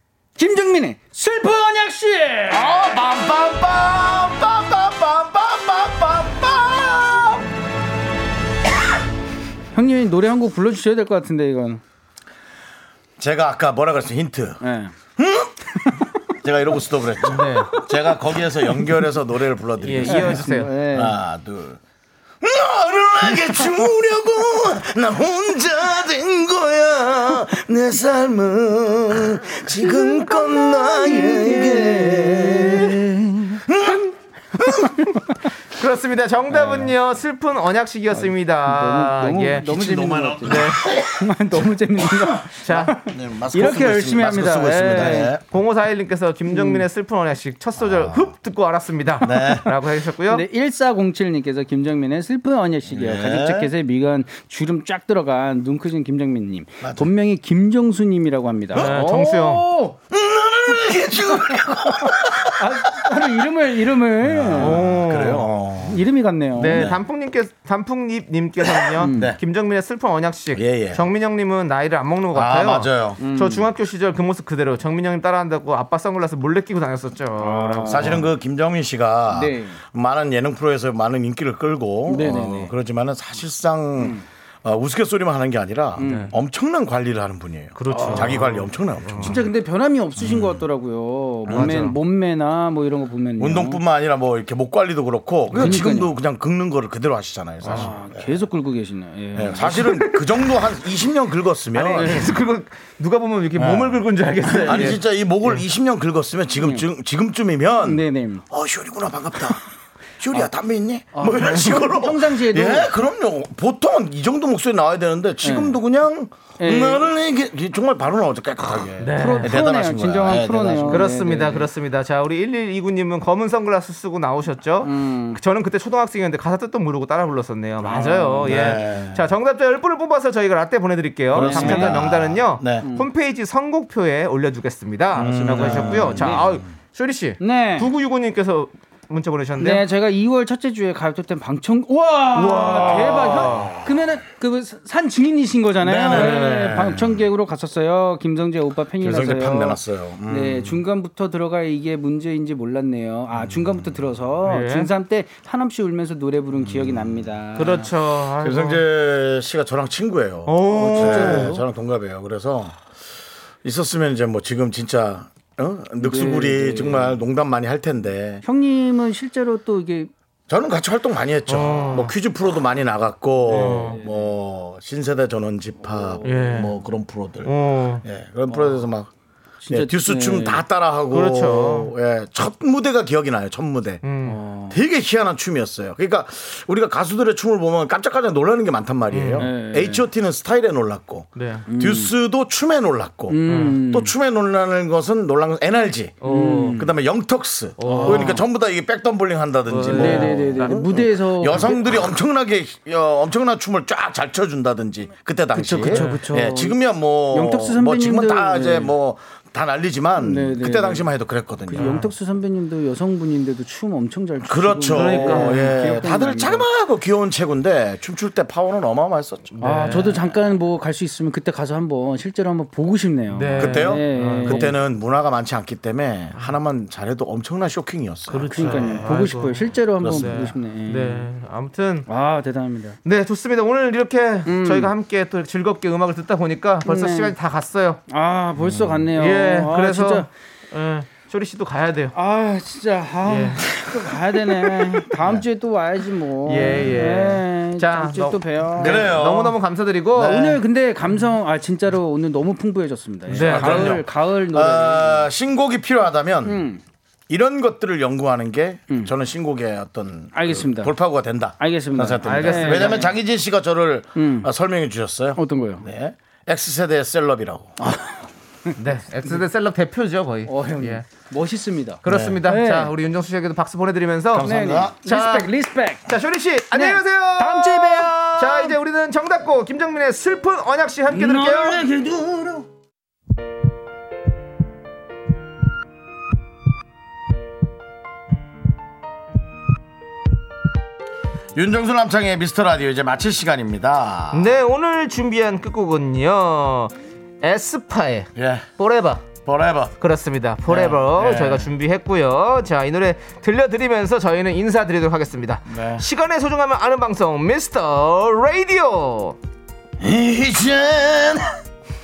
김정민의 슬픈 약시. 아, 빰빰빰 빰빰빰빰빰빰빰. 형님이 노래 한 곡 불러주셔야 될 것 같은데 이건. 제가 아까 뭐라 그랬어요 힌트. 네. 음? 제가 이러고 스톱을 했죠. 제가 거기에서 연결해서 노래를 예, 불러드리겠습니다. 이어주세요. 네. 하나, 둘. 너를 내게 주려고 나 혼자 된 거야 내 삶은 지금껏 나에게 그렇습니다. 정답은요 슬픈 언약식이었습니다. 너무 예. 너무 기침 재밌는 너무 것 같아요. 정말 너무 재밌는 거. 자, 네, 마스크 이렇게 쓰고 열심히 있습니다. 마스크 합니다. 쓰고 있습니다. 예. 예. 0541님께서 김정민의 슬픈 언약식 첫 소절 흡 듣고 알았습니다. 네. 라고 해주셨고요. 네, 1407님께서 김정민의 슬픈 언약식이요. 네. 가죽 자켓에 미간 주름 쫙 들어간 눈 크신 김정민님. 본명이 김정수님이라고 합니다. 네, 오! 정수영. 이게 지금 아, 이름을 이름을 그래요. 어. 이름이 같네요. 네, 단풍님께 단풍님님께서는요. 네. 김정민의 슬픈 언약식. 예, 예. 정민영님은 나이를 안 먹는 것 아, 같아요. 맞아요. 저 중학교 시절 그 모습 그대로 정민영님 따라한다고 아빠 선글라스 몰래 끼고 다녔었죠. 라고. 사실은 그 김정민 씨가 네. 많은 예능 프로에서 많은 인기를 끌고 네네네. 어, 그렇지만은 사실상 어, 우스갯소리만 하는 게 아니라 엄청난 관리를 하는 분이에요. 그렇죠. 자기 관리 엄청나 엄청. 진짜 근데 변함이 없으신 것 같더라고요. 몸매, 맞아. 몸매나 뭐 이런 거 보면 운동뿐만 아니라 뭐 이렇게 목 관리도 그렇고 그냥. 지금도 그냥 긁는 거를 그대로 하시잖아요. 사실. 아, 계속 끌고 계시네. 예. 네, 사실은 그 정도 한 20년 긁었으면 아니, 계속 긁어 누가 보면 이렇게 몸을 긁은 줄 알겠어요. 아니 예. 진짜 이 목을 20년 긁었으면 지금 쯤 지금쯤이면 네네. 어 쇼리구나 반갑다. 쇼리야 담배 있니? 뭐 이런 식으로 평상시에도? 예 그럼요. 보통은 이 정도 목소리 나와야 되는데 지금도 그냥 예. 나는 이게 정말 바로 나오죠 깨끗하게. 네. 프로, 네. 대단하신 거야. 진정한 네, 프로네요. 대단하신 그렇습니다, 네, 네. 그렇습니다. 자, 우리 1129님은 검은 선글라스 쓰고 나오셨죠? 음. 저는 그때 초등학생이었는데 가사 뜻도 모르고 따라 불렀었네요. 맞아요. 예. 네. 자, 정답자 10분을 뽑아서 저희가 라떼 보내드릴게요. 당첨자 명단은요, 네. 홈페이지 선곡표에 올려두겠습니다. 라고 하셨고요. 자, 아우, 쇼리 씨. 네. 9965님께서 문자 보내셨는데. 네, 제가 2월 첫째 주에 가요톱텐 방청 와, 대박. 형, 그러면은 그산 증인이신 거잖아요. 네네네. 네, 방청객으로 갔었어요. 김성재 오빠 팬이라서요. 김성재 팬 내놨어요. 음. 네, 중간부터 들어가 이게 문제인지 몰랐네요. 아, 중간부터 들어서 네. 중3 때 한없이 울면서 노래 부른 기억이 납니다. 그렇죠. 아이고. 김성재 씨가 저랑 친구예요. 오, 네, 저랑 동갑이에요. 그래서 있었으면 이제 뭐 지금 진짜 어? 늑수구리 네, 네. 정말 농담 많이 할 텐데 형님은 실제로 또 이게 저는 같이 활동 많이 했죠. 어. 뭐 퀴즈 프로도 많이 나갔고 뭐 신세대 전원 집합 예. 뭐 그런 프로들 어. 예, 그런 프로에서 막 진짜, 예, 듀스 네. 춤다 따라하고 그렇죠. 예, 첫 무대가 기억이 나요. 첫 무대. 음. 되게 희한한 춤이었어요. 그러니까 우리가 가수들의 춤을 보면 깜짝깜짝 놀라는 게 많단 말이에요. 음. 네. H.O.T.는 스타일에 놀랐고 네. 듀스도 춤에 놀랐고 음. 또 춤에 놀라는 것은 놀란 것은 NRG 그다음에 영턱스 그러니까 전부 다 이게 백덤블링 한다든지 뭐 네네네 무대에서 여성들이 엄청나게 어, 엄청난 춤을 쫙 잘 춰준다든지 그때 당시 그쵸, 그쵸, 그쵸. 예, 지금이야 뭐, 영턱스 뭐 지금은 다 선배님들, 이제 네. 뭐다 난리지만 네, 네, 그때 네. 당시만 해도 그랬거든요. 영턱스 선배님도 여성분인데도 춤 엄청 잘 추시고 그렇죠. 그러니까 예, 기억도 다들. 자그마하고 귀여운 체구인데 춤출 때 파워는 어마어마했었죠. 아, 저도 잠깐 뭐 갈 수 있으면 그때 가서 한번 실제로 한번 보고 싶네요. 네. 그때요? 네. 그때는 문화가 많지 않기 때문에 하나만 잘해도 엄청난 쇼킹이었어요. 그러니까요. 보고 아이고. 싶어요. 실제로 한번 그렇습니다. 보고 싶네. 네. 아무튼 아, 대단합니다. 네, 좋습니다. 오늘 이렇게 저희가 함께 또 즐겁게 음악을 듣다 보니까 벌써 네. 시간이 다 갔어요. 아, 벌써 갔네요. 예, 아, 그래서 진짜 예, 쇼리 씨도 가야 돼요. 아, 진짜 아, 예. 또 가야 되네. 다음 주에 또 와야지 뭐. 예, 예. 네, 자, 다음 주에 너- 또 봬요. 그래. 그래요. 너무 너무 감사드리고 아, 오늘 근데 감성 아 진짜로 오늘 너무 풍부해졌습니다. 예. 네, 가을 그럼요. 가을 노래. 아, 신곡이 필요하다면 음. 이런 것들을 연구하는 게 저는 신곡의 어떤 알겠습니다. 그 돌파구가 된다. 알겠습니다. 알겠습니다. 왜냐하면 장희진 씨가 저를 음. 어, 설명해 주셨어요. 어떤 거요? 네. X세대의 셀럽이라고. 네, 엑스대 셀럽 대표죠, 거의. 어, 형님. 예. 멋있습니다. 그렇습니다. 네. 자, 우리 윤정수 씨에게도 박수 보내드리면서 감사합니다. 자, 리스펙 리스펙. 자, 쇼리 씨, 안녕히 가세요. 다음 주에 봬요. 자, 이제 우리는 정답고 김정민의 슬픈 언약 씨 함께 들을게요. 윤정수 남창의 미스터 라디오 이제 마칠 시간입니다. 네, 오늘 준비한 끝곡은요. 에스파의 예. 포레버. forever. 그렇습니다. 네, 네. 저희가 준비했고요. 자, 이 노래 들려드리면서 저희는 인사드리도록 하겠습니다. 네. 시간의 소중함을 아는 방송 미스터 라디오. 이젠